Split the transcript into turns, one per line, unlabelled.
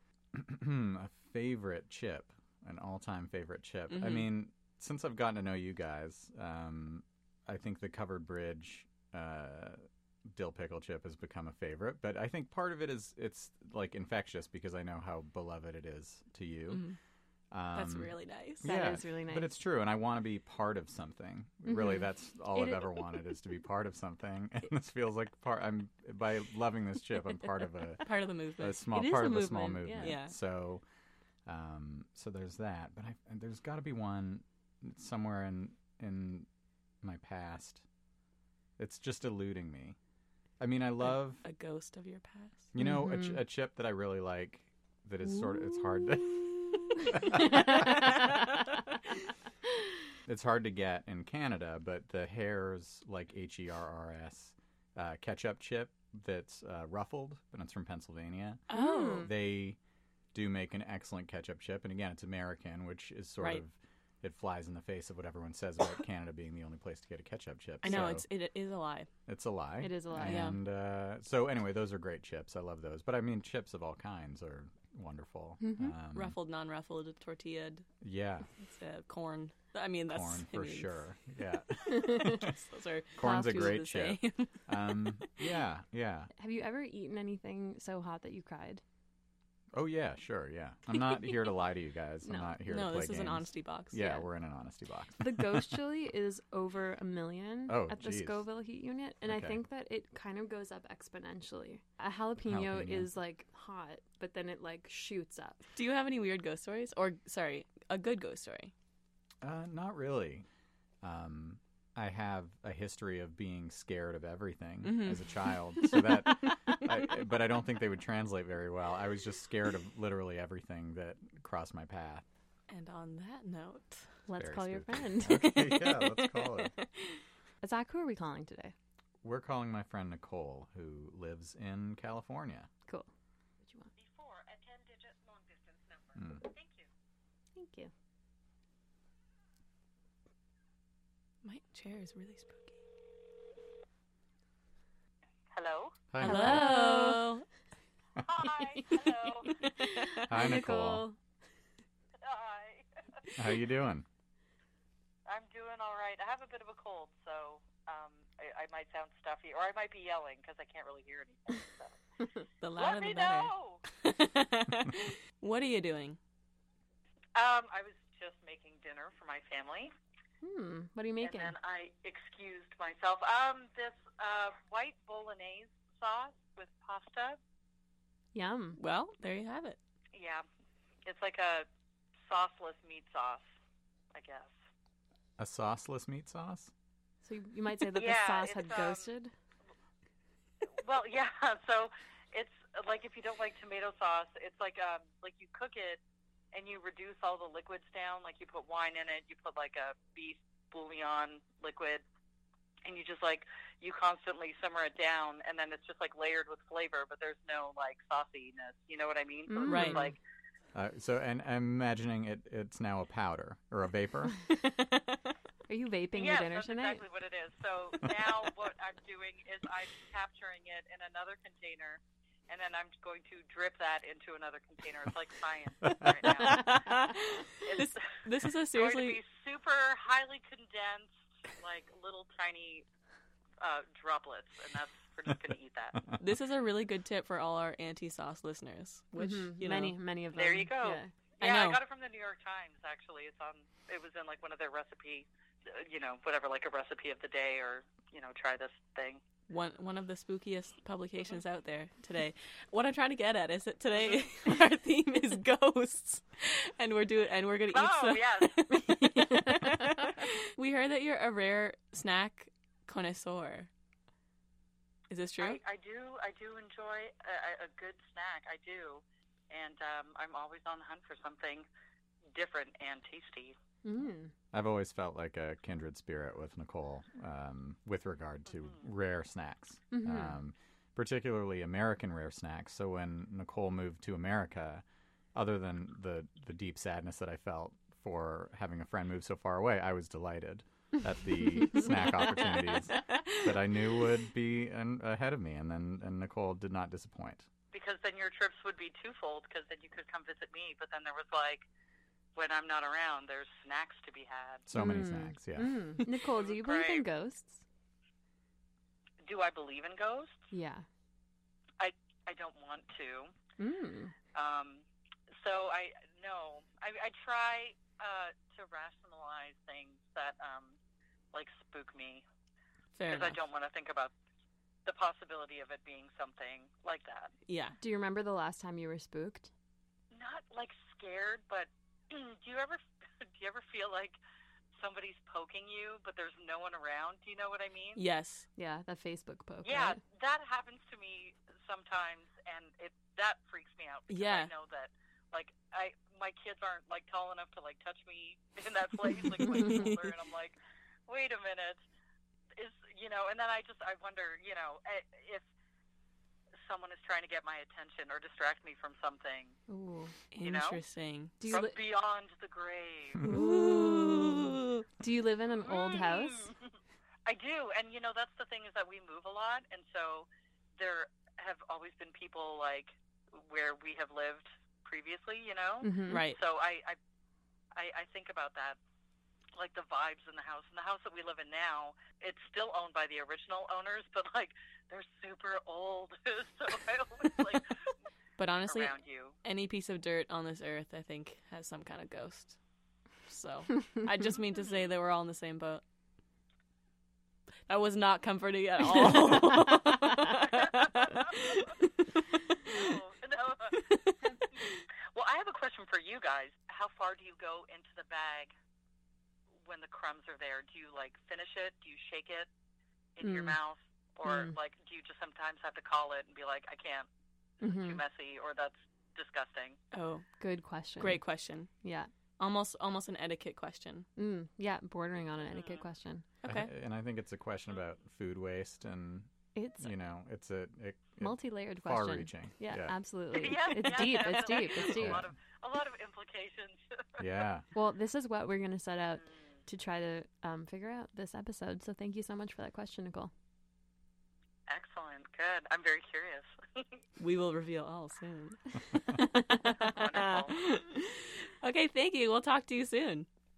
a favorite chip, an all-time favorite chip. I
Mhm.
Mm-hmm.
mean, since I've gotten to know you guys, um, I think the covered bridge uh, dill pickle chip has become a favorite. But I think part of it is it's like infectious because I know how beloved it is to you. Um,
That's really nice.
Mm-hmm. That
yeah,
is really nice.
But it's true, and I want to be part of something. Really,
Mhm.
that's all
It-
I've ever wanted is to be part of something. And this feels like part. I'm by loving this chip. I'm part of a
Part of the
a
movement.
small
It is
part
a
of a small
movement, yeah.
movement.
Yeah.
So, um, so there's that. But I, and there's got to be one somewhere in in my past. It's just eluding me. I mean, I love
a ghost of your past.
you know a, ch-
Mhm.
a chip that I really like. That is sort of it's hard to
Hmm.
it's hard to get in Canada, but the hairs like H E R R S uh, ketchup chip that's uh, ruffled, but it's from Pennsylvania.
Hmm.
Oh,
they do make an excellent ketchup chip and again it's american which is sort
Right.
of it flies in the face of what everyone says about canada being the only place to get a ketchup chip
I know
So
it's it is a lie.
it's a lie
It is a lie.
Yeah.
and uh, so anyway those are great chips i love those but i mean chips of all kinds are wonderful
Mm-hmm.
um,
Ruffled, non-ruffled, tortillaed,
yeah
it's, uh, corn. I mean, that's
corn
I
for
mean,
sure yeah
Those are
corn's a
two of
great
the
chip
same.
um, yeah yeah
Have you ever eaten anything so hot that you cried?
oh yeah sure yeah i'm not here to lie to you guys
No.
i'm not here to
no,
play
this is an
games.
honesty box.
yeah, we're in an honesty box
The ghost chili is over a million
Oh,
at the
geez.
Scoville heat unit, and
Okay.
I think that it kind of goes up exponentially. A jalapeno,
Jalapeno.
is like hot, but then it like shoots up.
Do you have any weird ghost stories? Or sorry, a good ghost story?
Uh, not really. Um, I have a history of being scared of everything
Mm-hmm.
as a child, so that. I, but I don't think they would translate very well. I was just scared of literally everything that crossed my path.
And on that note,
Let's
Very
call your
spooky.
friend.
okay, yeah, let's call it.
Zach, who are we calling today?
We're calling my friend Nicole, who lives in California.
Cool.
Mm.
Thank you.
my chair is really spooky.
Hello.
Hi, Nicole.
Hello.
Hi. Hello.
Hi, Nicole.
Hi.
How you doing?
I'm doing all right. I have a bit of a cold, so um, I, I might sound stuffy, or I might be yelling because I can't really hear anything. So.
The louder
Let
the
me
better.
know.
what are you doing?
Um, I was just making dinner for my family,
Hmm. What are you making?
and then I excused myself. Um, this uh, white bolognese sauce with pasta.
Yum.
Well, there you have it.
Yeah, it's like a sauceless meat sauce, I guess.
A sauceless meat sauce?
So you, you might say that the
Yeah,
sauce had
it's, um,
ghosted.
Well, yeah. So it's like if you don't like tomato sauce, it's like um like you cook it and you reduce all the liquids down. Like you put wine in it, you put like a beef bouillon liquid, and you just like you constantly simmer it down, and then it's just like layered with flavor, but there's no like sauciness. You know what I mean? So it's
Right.
just, like
Uh, so, and I'm imagining it, it's now a powder or a vapor.
Are you vaping
yes,
your dinner
that's
tonight?
exactly what it is. So now what I'm doing is I'm capturing it in another container. And then I'm going to drip that into another container. It's like science right now.
this this is a
going
seriously
to be super highly condensed, like little tiny uh, droplets, and that's we're just gonna eat that.
this is a really good tip for all our anti sauce listeners. Which
Mm-hmm.
Mhm,
you know,
many, many of them.
There you go.
Yeah.
I
Yeah, I,
know.
got it from the New York Times. Actually, it's on. It was in like one of their recipe, uh, you know, whatever, like a recipe of the day, or you know, try this thing.
one one of the spookiest publications out there today. What I'm trying to get at is that today our theme is ghosts, and we're doing and we're gonna eat
Oh
some.
yes,
we heard that you're a rare snack connoisseur. Is this true?
I, I do. I do enjoy a, a- a good snack. I do, and um, I'm always on the hunt for something different and tasty.
Mm.
I've always felt like a kindred spirit with Nicole um, with regard to rare snacks,
Mhm.
um, particularly American rare snacks. So when Nicole moved to America, other than the, the deep sadness that I felt for having a friend move so far away, I was delighted. at the snack opportunities that I knew would be an, ahead of me, and then and Nicole did not disappoint.
because then your trips would be twofold because then you could come visit me, but then there was like when I'm not around, there's snacks to be had.
So many
Mm.
snacks, yeah.
Mm. Nicole, do you believe in
Right.
ghosts?
Do I believe in ghosts?
Yeah.
I I don't want to.
Mm.
Um, so I no, I, I try uh, to rationalize things that um, like spook me
Fair
because I
enough.
don't want to think about the possibility of it being something like that.
Yeah.
Do you remember the last time you were spooked?
Not like scared, but do you ever do you ever feel like somebody's poking you, but there's no one around? Do you know what I mean?
Yes.
Yeah, that Facebook poke.
Yeah,
right?
that happens to me sometimes, and it that freaks me out. Because
Yeah.
I know that, like, I my kids aren't like tall enough to like touch me in that place, like when I'm older, and I'm like, wait a minute, is you know? And then I just I wonder, you know, i- if someone is trying to get my attention or distract me from something
Ooh.
You know?
Interesting.
Do you
from
li-
beyond the grave.
Ooh. Do you live in an old
Mm.
house?
I do, and you know that's the thing is that we move a lot, and so there have always been people like where we have lived previously, you know.
Mhm.
Right.
So I, I, I, I think about that, like the vibes in the house. And the house that we live in now, it's still owned by the original owners, but like they're super old. so I always like
But honestly,
around you.
any piece of dirt on this earth, I think, has some kind of ghost. So I just mean to say that we're all in the same boat. That was not comforting at all.
Oh, no. well, I have a question for you guys. How far do you go into the bag when the crumbs are there? Do you like finish it? Do you shake it in your
Mm.
mouth? Or
Mm.
like do you just sometimes have to call it and be like, I can't,
Mhm.
too messy or that's disgusting?
oh,
Good question.
great question.
Yeah.
Almost, almost an etiquette question.
Mm. Yeah, bordering on an
Mm-hmm.
etiquette question.
I
Okay.
thi- and I think it's a question about food waste, and
It's
you know, it's a it, it-
multi-layered question.
far-reaching.
Yeah,
Yeah.
absolutely.
Yeah,
it's
yeah,
deep. It's
definitely.
deep. It's
There's
deep.
A lot of a lot of implications.
yeah.
Well, this is what we're going to set out to try to um, figure out this episode. So thank you so much for that question, Nicole.
Excellent. Good. I'm very curious.
We will reveal all soon.
Wonderful.
okay, thank you. We'll talk to you soon.